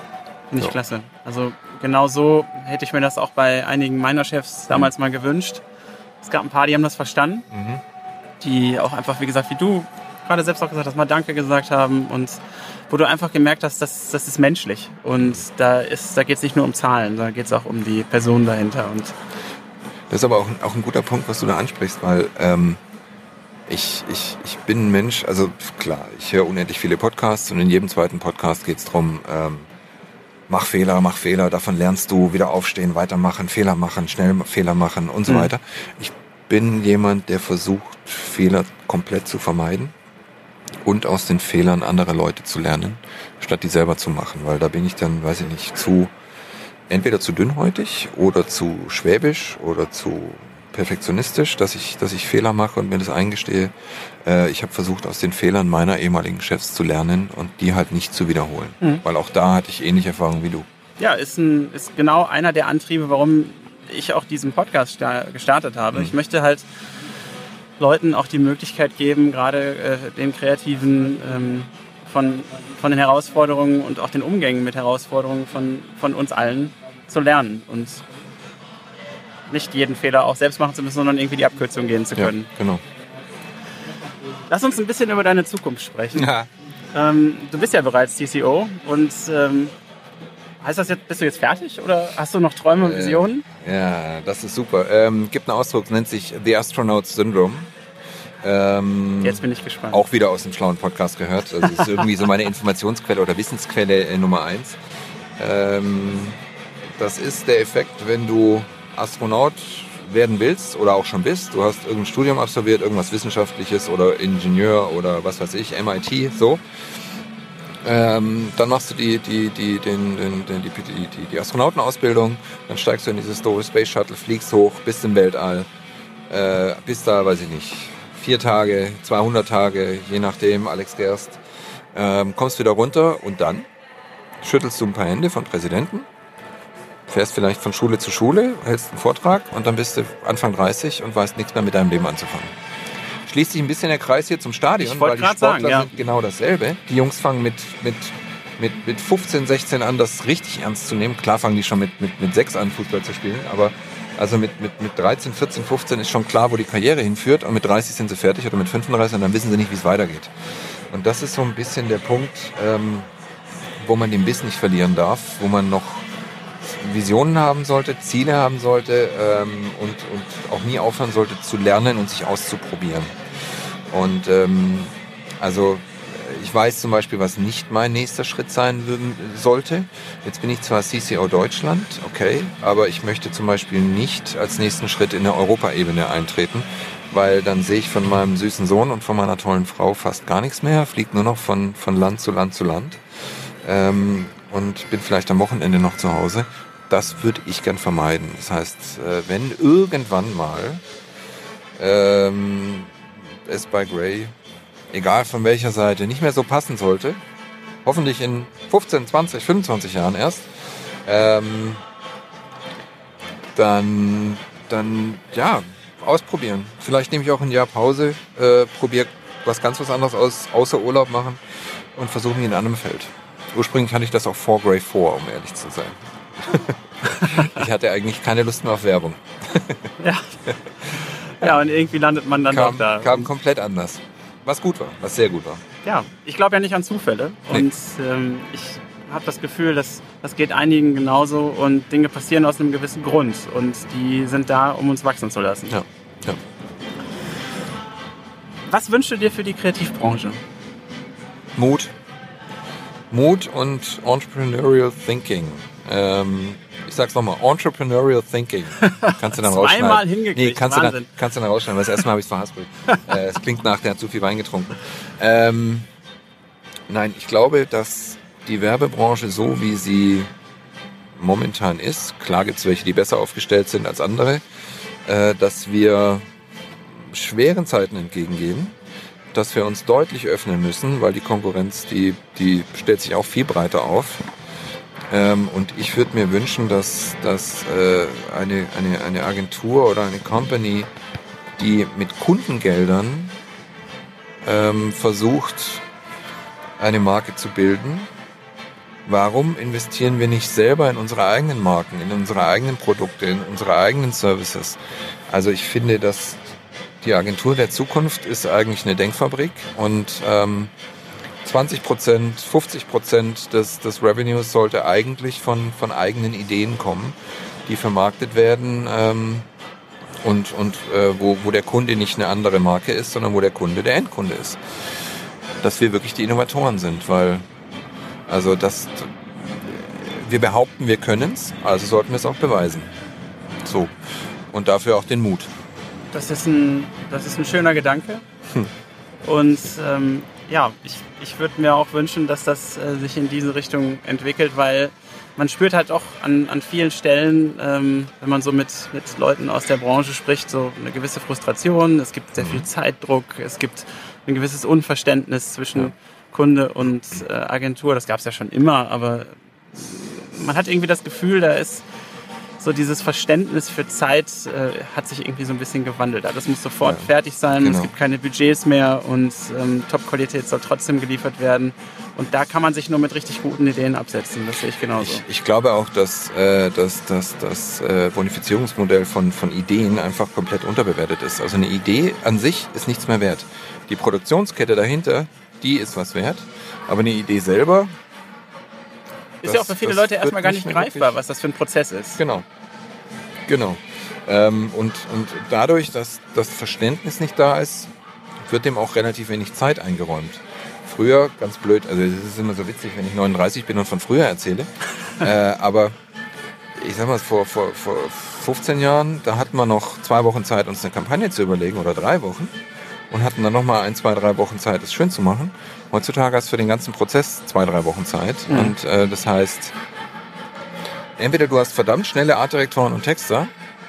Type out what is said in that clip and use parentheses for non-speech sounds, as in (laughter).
Nicht so. klasse. Also genau so hätte ich mir das auch bei einigen meiner Chefs damals mhm. mal gewünscht. Es gab ein paar, die haben das verstanden, mhm. die auch einfach, wie gesagt, wie du gerade selbst auch gesagt hast, mal Danke gesagt haben und wo du einfach gemerkt hast, das, das ist menschlich. Und da, da geht es nicht nur um Zahlen, da geht es auch um die Person dahinter. Und das ist aber auch, auch ein guter Punkt, was du da ansprichst, weil ähm, ich, ich, ich bin ein Mensch, also klar, ich höre unendlich viele Podcasts und in jedem zweiten Podcast geht es darum, ähm, mach Fehler, mach Fehler, davon lernst du, wieder aufstehen, weitermachen, Fehler machen, schnell Fehler machen und so mhm. weiter. Ich bin jemand, der versucht, Fehler komplett zu vermeiden und aus den Fehlern anderer Leute zu lernen, statt die selber zu machen, weil da bin ich dann, weiß ich nicht, zu entweder zu dünnhäutig oder zu schwäbisch oder zu perfektionistisch, dass ich, dass ich Fehler mache und mir das eingestehe. Äh, ich habe versucht, aus den Fehlern meiner ehemaligen Chefs zu lernen und die halt nicht zu wiederholen. Mhm. Weil auch da hatte ich ähnliche Erfahrungen wie du. Ja, ist, ein, ist genau einer der Antriebe, warum ich auch diesen Podcast gestartet habe. Mhm. Ich möchte halt Leuten auch die Möglichkeit geben, gerade äh, den Kreativen ähm, von, von den Herausforderungen und auch den Umgängen mit Herausforderungen von, von uns allen zu lernen und nicht jeden Fehler auch selbst machen zu müssen, sondern irgendwie die Abkürzung gehen zu können. Ja, genau. Lass uns ein bisschen über deine Zukunft sprechen. Ja. Ähm, du bist ja bereits CCO und ähm, heißt das jetzt, bist du jetzt fertig oder hast du noch Träume und Visionen? Äh, ja, das ist super. Ähm, gibt einen Ausdruck, nennt sich The Astronaut Syndrome. Ähm, Jetzt bin ich gespannt. Auch wieder aus dem schlauen Podcast gehört. Also das ist irgendwie so meine Informationsquelle oder Wissensquelle äh, Nummer eins. Ähm, das ist der Effekt, wenn du Astronaut werden willst oder auch schon bist. Du hast irgendein Studium absolviert, irgendwas Wissenschaftliches oder Ingenieur oder was weiß ich, MIT, so. Ähm, dann machst du die, die, die, den, den, den, die, die, die Astronautenausbildung, dann steigst du in dieses doofe Space Shuttle, fliegst hoch, bist im Weltall, äh, bist da, weiß ich nicht, vier Tage, 200 Tage, je nachdem, Alex Gerst, ähm, kommst wieder runter und dann schüttelst du ein paar Hände von Präsidenten, fährst vielleicht von Schule zu Schule, hältst einen Vortrag und dann bist du Anfang 30 und weißt nichts mehr mit deinem Leben anzufangen. Schließt sich ein bisschen der Kreis hier zum Stadion, weil die Sportler sagen, ja. sind genau dasselbe. Die Jungs fangen mit, mit, mit, mit 15, 16 an, das richtig ernst zu nehmen. Klar fangen die schon mit, mit, mit 6 an, Fußball zu spielen, aber also mit, mit, mit 13, 14, 15 ist schon klar, wo die Karriere hinführt und mit 30 sind sie fertig oder mit 35 und dann wissen sie nicht, wie es weitergeht. Und das ist so ein bisschen der Punkt, ähm, wo man den Biss nicht verlieren darf, wo man noch Visionen haben sollte, Ziele haben sollte ähm, und, und auch nie aufhören sollte zu lernen und sich auszuprobieren. Und ähm, also ich weiß zum Beispiel, was nicht mein nächster Schritt sein sollte. Jetzt bin ich zwar CCO Deutschland, okay, aber ich möchte zum Beispiel nicht als nächsten Schritt in der Europaebene eintreten, weil dann sehe ich von meinem süßen Sohn und von meiner tollen Frau fast gar nichts mehr, fliegt nur noch von, von Land zu Land zu Land ähm, und bin vielleicht am Wochenende noch zu Hause. Das würde ich gern vermeiden. Das heißt, äh, wenn irgendwann mal ähm, es bei Gray egal von welcher Seite, nicht mehr so passen sollte, hoffentlich in 15, 20, 25 Jahren erst, ähm, dann, dann, ja, ausprobieren. Vielleicht nehme ich auch ein Jahr Pause, äh, probiere was ganz was anderes aus, außer Urlaub machen und versuche mich in einem Feld. Ursprünglich hatte ich das auch vor Grey 4, um ehrlich zu sein. (laughs) ich hatte eigentlich keine Lust mehr auf Werbung. ja. (laughs) ja, und irgendwie landet man dann kam, doch da. Kam komplett anders. Was gut war, was sehr gut war. Ja, ich glaube ja nicht an Zufälle. Nee. Und ähm, ich habe das Gefühl, dass das geht einigen genauso und Dinge passieren aus einem gewissen Grund und die sind da, um uns wachsen zu lassen. Ja. ja. Was wünschst du dir für die Kreativbranche? Mut. Mut und Entrepreneurial Thinking. Ähm, ich sag's nochmal, Entrepreneurial Thinking. (laughs) Kannst du dann rausschneiden. Zweimal hingekriegt, nee, kannst Wahnsinn. Du dann, kannst du dann rausschneiden, weil das erste Mal habe ich es verhaspelt. (laughs) äh, es klingt nach, der hat zu viel Wein getrunken. Ähm, nein, ich glaube, dass die Werbebranche so, wie sie momentan ist, klar gibt's welche, die besser aufgestellt sind als andere, äh, dass wir schweren Zeiten entgegengehen, dass wir uns deutlich öffnen müssen, weil die Konkurrenz, die, die stellt sich auch viel breiter auf ähm, und ich würde mir wünschen, dass, dass äh, eine, eine, eine Agentur oder eine Company, die mit Kundengeldern ähm, versucht, eine Marke zu bilden, warum investieren wir nicht selber in unsere eigenen Marken, in unsere eigenen Produkte, in unsere eigenen Services? Also ich finde, dass die Agentur der Zukunft ist eigentlich eine Denkfabrik und ähm, 20 Prozent, 50 Prozent des, des Revenues sollte eigentlich von, von eigenen Ideen kommen, die vermarktet werden ähm, und, und äh, wo, wo der Kunde nicht eine andere Marke ist, sondern wo der Kunde der Endkunde ist. Dass wir wirklich die Innovatoren sind, weil also das wir behaupten, wir können es, also sollten wir es auch beweisen. So. Und dafür auch den Mut. Das ist ein, das ist ein schöner Gedanke. Hm. Und ähm, ja, ich, ich würde mir auch wünschen, dass das äh, sich in diese Richtung entwickelt, weil man spürt halt auch an, an vielen Stellen, ähm, wenn man so mit, mit Leuten aus der Branche spricht, so eine gewisse Frustration. Es gibt sehr viel mhm. Zeitdruck, es gibt ein gewisses Unverständnis zwischen ja. Kunde und äh, Agentur. Das gab es ja schon immer, aber man hat irgendwie das Gefühl, da ist so dieses Verständnis für Zeit äh, hat sich irgendwie so ein bisschen gewandelt. Das muss sofort ja, fertig sein, genau. es gibt keine Budgets mehr und ähm, Top-Qualität soll trotzdem geliefert werden. Und da kann man sich nur mit richtig guten Ideen absetzen. Das sehe ich genauso. Ich, ich glaube auch, dass, äh, dass, dass das äh, Bonifizierungsmodell von, von Ideen einfach komplett unterbewertet ist. Also eine Idee an sich ist nichts mehr wert. Die Produktionskette dahinter, die ist was wert. Aber eine Idee selber. Ist das, ja auch für viele Leute erstmal gar nicht greifbar, was das für ein Prozess ist. Genau. Genau. Ähm, und, und dadurch, dass das Verständnis nicht da ist, wird dem auch relativ wenig Zeit eingeräumt früher, ganz blöd, also es ist immer so witzig, wenn ich 39 bin und von früher erzähle, (laughs) äh, aber ich sag mal, vor, vor, vor 15 Jahren, da hatten wir noch zwei Wochen Zeit, uns eine Kampagne zu überlegen oder drei Wochen und hatten dann nochmal ein, zwei, drei Wochen Zeit, es schön zu machen. Heutzutage hast du für den ganzen Prozess zwei, drei Wochen Zeit mhm. und äh, das heißt, entweder du hast verdammt schnelle Artdirektoren und Texter